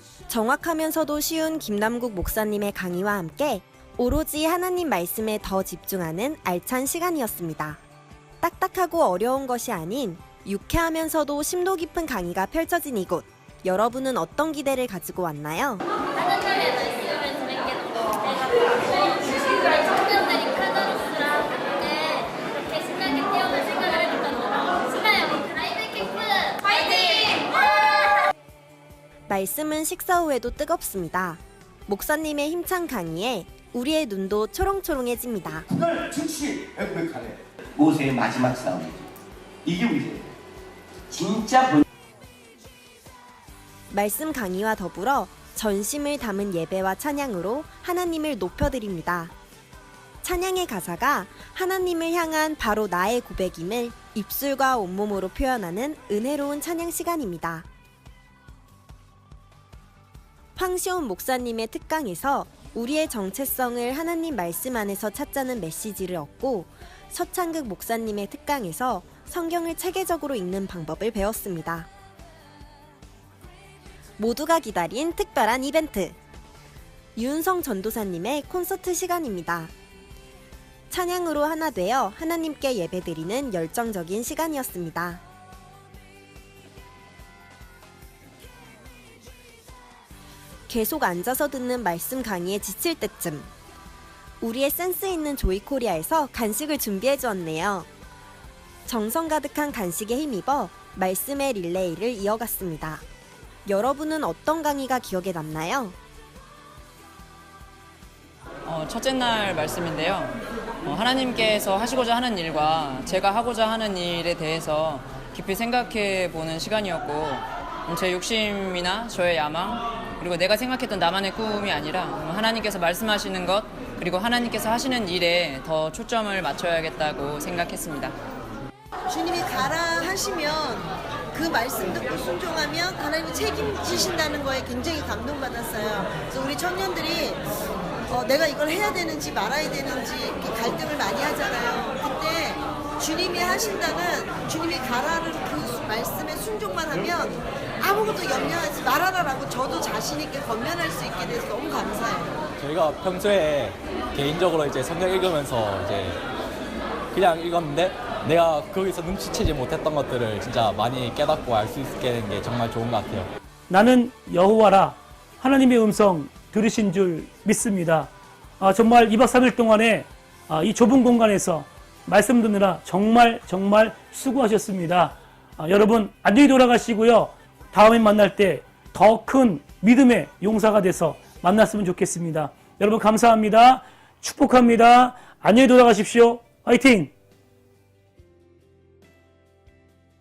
정확하면서도 쉬운 김남국 목사님의 강의와 함께 오로지 하나님 말씀에 더 집중하는 알찬 시간이었습니다. 딱딱하고 어려운 것이 아닌 유쾌하면서도 심도 깊은 강의가 펼쳐진 이곳. 여러분은 어떤 기대를 가지고 왔나요? 하나님의 말씀을 들었기 때문에 저희 청년들이 카다로스랑 함께 그렇게 신나게 뛰어놀 생각을 해니까 너무 신나요. 라이브 캠프 파이팅! 말씀은 식사 후에도 뜨겁습니다. 목사님의 힘찬 강의에 우리의 눈도 초롱초롱해집니다. 그걸 즉시 회복하네. 모세의 마지막 싸움이죠. 이게 우리예요. 진짜 본 말씀 강의와 더불어 전심을 담은 예배와 찬양으로 하나님을 높여드립니다. 찬양의 가사가 하나님을 향한 바로 나의 고백임을 입술과 온몸으로 표현하는 은혜로운 찬양 시간입니다. 황시온 목사님의 특강에서 우리의 정체성을 하나님 말씀 안에서 찾자는 메시지를 얻고 서창극 목사님의 특강에서 성경을 체계적으로 읽는 방법을 배웠습니다. 모두가 기다린 특별한 이벤트. 윤성 전도사님의 콘서트 시간입니다. 찬양으로 하나 되어 하나님께 예배드리는 열정적인 시간이었습니다. 계속 앉아서 듣는 말씀 강의에 지칠 때쯤 우리의 센스 있는 조이 코리아에서 간식을 준비해 주었네요. 정성 가득한 간식에 힘입어 말씀의 릴레이를 이어갔습니다. 여러분은 어떤 강의가 기억에 남나요? 어, 첫째 날 말씀인데요. 어, 하나님께서 하시고자 하는 일과 제가 하고자 하는 일에 대해서 깊이 생각해 보는 시간이었고, 음, 제 욕심이나 저의 야망, 그리고 내가 생각했던 나만의 꿈이 아니라 음, 하나님께서 말씀하시는 것, 그리고 하나님께서 하시는 일에 더 초점을 맞춰야겠다고 생각했습니다. 주님이 가라 하시면 그 말씀 듣고 순종하면 하나님이 책임지신다는 거에 굉장히 감동받았어요. 그래서 우리 청년들이 어, 내가 이걸 해야 되는지 말아야 되는지 이렇게 갈등을 많이 하잖아요. 그때 주님이 하신다는 주님이 가라는 그 수- 말씀에 순종만 하면 아무것도 염려하지 말아라라고 저도 자신 있게 건면할 수 있게 돼서 너무 감사해요. 저희가 평소에 개인적으로 이제 성경 읽으면서 이제 그냥 읽었는데 내가 거기서 눈치채지 못했던 것들을 진짜 많이 깨닫고 알 수 있게 된 게 정말 좋은 것 같아요. 나는 여호와라 하나님의 음성 들으신 줄 믿습니다. 아, 정말 2박 3일 동안에 아, 이 좁은 공간에서 말씀 듣느라 정말 정말 수고하셨습니다. 아, 여러분 안녕히 돌아가시고요. 다음에 만날 때 더 큰 믿음의 용사가 돼서 만났으면 좋겠습니다. 여러분 감사합니다. 축복합니다. 안녕히 돌아가십시오. 화이팅!